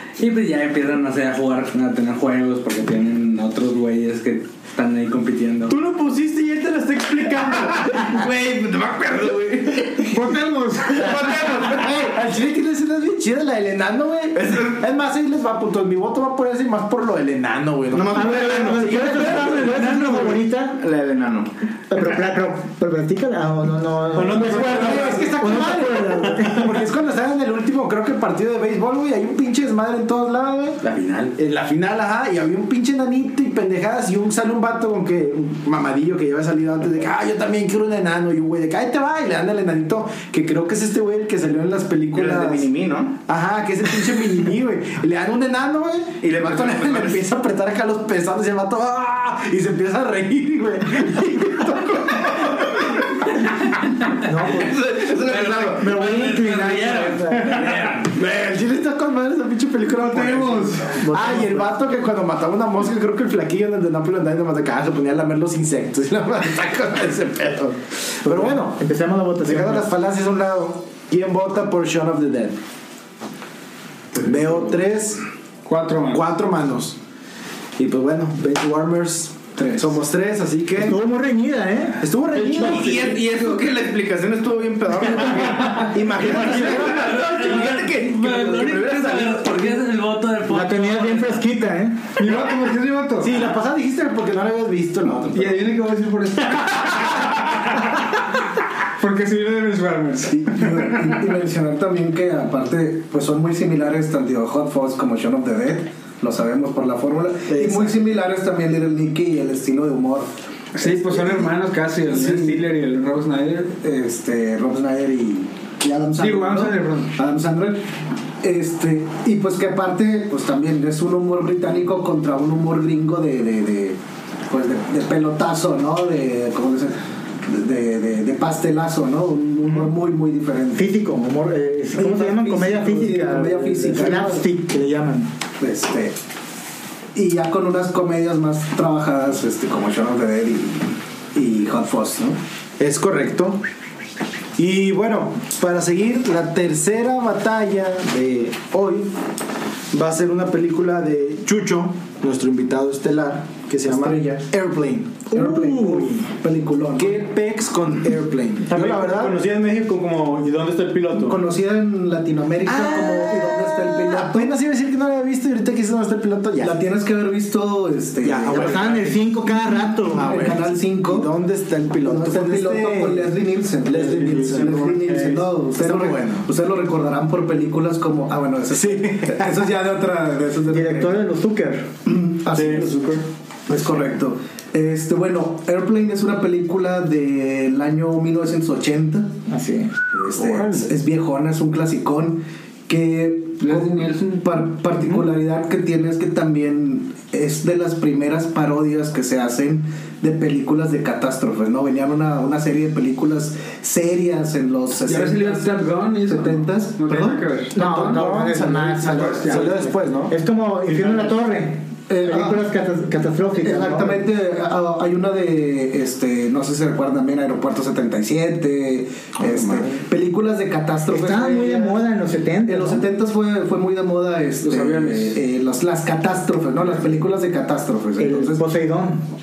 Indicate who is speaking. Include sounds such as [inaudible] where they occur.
Speaker 1: Y pues ya empiezan, no sé, a jugar, a tener juegos porque tienen otros güeyes que están ahí compitiendo.
Speaker 2: Tú lo pusiste y él te lo está explicando. [laughs]
Speaker 3: Güey, no me acuerdo, güey.
Speaker 4: Votemos.
Speaker 5: Ey, al chile tiene escenas bien chidas, la del enano, güey. Es más, ahí les va, puntos. Mi voto va por eso y más por lo del enano, güey.
Speaker 3: No me acuerdo del enano.
Speaker 6: ¿Cuál es tu- cuál es tu favorita?
Speaker 3: La del enano.
Speaker 6: Pero, pero, pero, pero platícala, ah, o no, no, no.
Speaker 5: te acuerdas. Es que está
Speaker 6: O
Speaker 5: con
Speaker 6: no te
Speaker 5: madre,
Speaker 6: acuerdas,
Speaker 5: güey. Porque es cuando están en el último, creo que partido de béisbol, güey. Hay un pinche desmadre en todos lados, güey.
Speaker 1: La final.
Speaker 5: En la final, ajá, y había un pinche nanito y pendejadas y un sale un vato con que un mamadillo que ya había salido antes de que, ah, yo también quiero un enano y un güey de que, ahí te va y le dan el enanito que creo que es este güey el que salió en las
Speaker 3: Y la de
Speaker 5: películas.
Speaker 3: Minimi, ¿no?
Speaker 5: Ajá, que es el pinche mini güey. Y Le dan un enano, güey. Y le, vato le, le empieza a apretar acá los pesados y el vato, ¡ah! Y se empieza a reír, güey.
Speaker 6: Me voy a inclinar.
Speaker 5: Güey, El chile está con madre esa pinche película. Tenemos. Ah, y el vato que cuando mataba una mosca, creo que el flaquillo en el de Napoleon Dynamite acá se ponía a lamer los insectos. Y la madre está con ese pedo. Pero bueno,
Speaker 6: Empezamos la
Speaker 5: dejando
Speaker 6: votación.
Speaker 5: las falacias a un lado, ¿quién vota por Shaun of the Dead? Veo tres,
Speaker 4: Cuatro más.
Speaker 5: cuatro manos. Y pues bueno, Bench Warmers
Speaker 4: Tres.
Speaker 5: Somos tres, así que.
Speaker 6: Estuvo muy reñida, ¿eh?
Speaker 5: Estuvo reñido.
Speaker 3: Y, y- y eso que la explicación estuvo bien pedorra.
Speaker 5: [laughs]
Speaker 3: porque Imagínate, imagínate que, que
Speaker 1: Pero
Speaker 3: me
Speaker 1: no
Speaker 3: hubiera
Speaker 1: importa,
Speaker 3: salido.
Speaker 1: pero ¿Por qué es el voto de
Speaker 6: La tenías bien fresquita, ¿eh?
Speaker 4: Mi vato, ¿por qué es mi vato?
Speaker 5: Sí, la pasada dijiste porque no la habías visto, la otra.
Speaker 4: Y adivina qué voy a decir por esto. Porque se viene de mis farmers.
Speaker 7: Y, y- y mencionar también que aparte pues son muy similares tanto Hot Fuzz como Shaun of the Dead, lo sabemos por la fórmula, y muy similares también Little Nicky y el estilo de humor,
Speaker 4: Sí, pues son hermanos casi, el
Speaker 7: Sí.
Speaker 4: Stiller y el Rob Snyder.
Speaker 7: este, Rob Snyder y, y Adam Sandler.
Speaker 4: Digo, Adam
Speaker 7: ¿no?
Speaker 4: Sandler, perdón.
Speaker 7: Adam Sandler. Este, y pues que aparte, pues también es un humor británico contra un humor gringo de, de, de, pues de, de pelotazo, ¿no? De, ¿cómo dicen? De, de- de pastelazo, ¿no? Un humor muy, muy diferente.
Speaker 6: Físico, humor. eh, ¿Cómo se llaman? Comedia
Speaker 7: Físico, sí,
Speaker 6: física.
Speaker 7: comedia
Speaker 6: eh,
Speaker 7: física.
Speaker 6: Slapstick, que le llaman.
Speaker 7: Este, y ya con unas comedias más trabajadas, este, como Shaun of the Dead y, y Hot Fuzz, ¿no?
Speaker 5: Es correcto. Y bueno, para seguir, la tercera batalla de hoy va a ser una película de Chucho, nuestro invitado estelar, que se llama
Speaker 7: Estrella.
Speaker 5: Airplane.
Speaker 7: Airplane,
Speaker 6: Uy.
Speaker 7: uy, peliculón.
Speaker 5: ¿Qué pex con Airplane? Yo
Speaker 2: También
Speaker 5: la verdad...
Speaker 2: Conocida en México como ¿y dónde está el piloto?
Speaker 7: Conocida en Latinoamérica como ¿Y dónde está el piloto?
Speaker 5: Ah, Apenas iba a decir que no la había visto y ahorita que dices dónde está el piloto, ya.
Speaker 7: La tienes que haber visto este,
Speaker 5: Ya,
Speaker 7: en
Speaker 5: ah,
Speaker 6: La
Speaker 5: bueno.
Speaker 6: pasaban el 5 cada rato.
Speaker 7: el
Speaker 6: güey.
Speaker 7: Canal
Speaker 5: ¿Y
Speaker 7: 5.
Speaker 5: ¿Dónde está el piloto?
Speaker 7: ¿Dónde está el
Speaker 5: Con
Speaker 7: piloto Pues
Speaker 5: este-
Speaker 7: con Leslie Nielsen?
Speaker 5: Leslie Nielsen.
Speaker 7: Leslie Nielsen. No, ustedes
Speaker 5: Está
Speaker 7: lo,
Speaker 5: muy
Speaker 7: re-
Speaker 5: bueno.
Speaker 7: ustedes lo recordarán por películas como. Ah, bueno, eso,
Speaker 5: Sí.
Speaker 7: eso es ya de otra. De esos de
Speaker 6: [laughs] Director de los Zucker.
Speaker 7: Así es. Es correcto. Este, bueno, Airplane es una película del año 1980.
Speaker 6: Así es.
Speaker 7: Este, es, es viejona, es un clasicón que par- particularidad que tiene es que también es de las primeras parodias que se hacen de películas de catástrofes, ¿no? Venían una, una serie de películas serias en los
Speaker 4: Ya ves el
Speaker 7: 60s,
Speaker 4: Tap Gun y eso.
Speaker 7: 70s,
Speaker 4: No tiene
Speaker 7: perdón.
Speaker 4: nada que ver.
Speaker 6: No, no, no, eso no,
Speaker 5: Salió-
Speaker 6: eso no.
Speaker 5: Salió después, ¿no?
Speaker 6: Es como Infierno en la Torre.
Speaker 7: Eh,
Speaker 6: Películas
Speaker 7: ah.
Speaker 6: catas- catastróficas. ¿no?
Speaker 7: Exactamente, a- hay una de, este, no sé si se recuerdan bien, Aeropuerto 77, este, películas de catástrofes.
Speaker 6: Estaba muy de
Speaker 7: serias.
Speaker 6: moda en los 70.
Speaker 7: En los
Speaker 6: ¿no?
Speaker 7: 70 fue, fue muy de moda este,
Speaker 4: Los aviones.
Speaker 7: eh, eh, las- las catástrofes, ¿no? Las películas de catástrofes.
Speaker 6: El
Speaker 7: Entonces,
Speaker 6: Poseidón.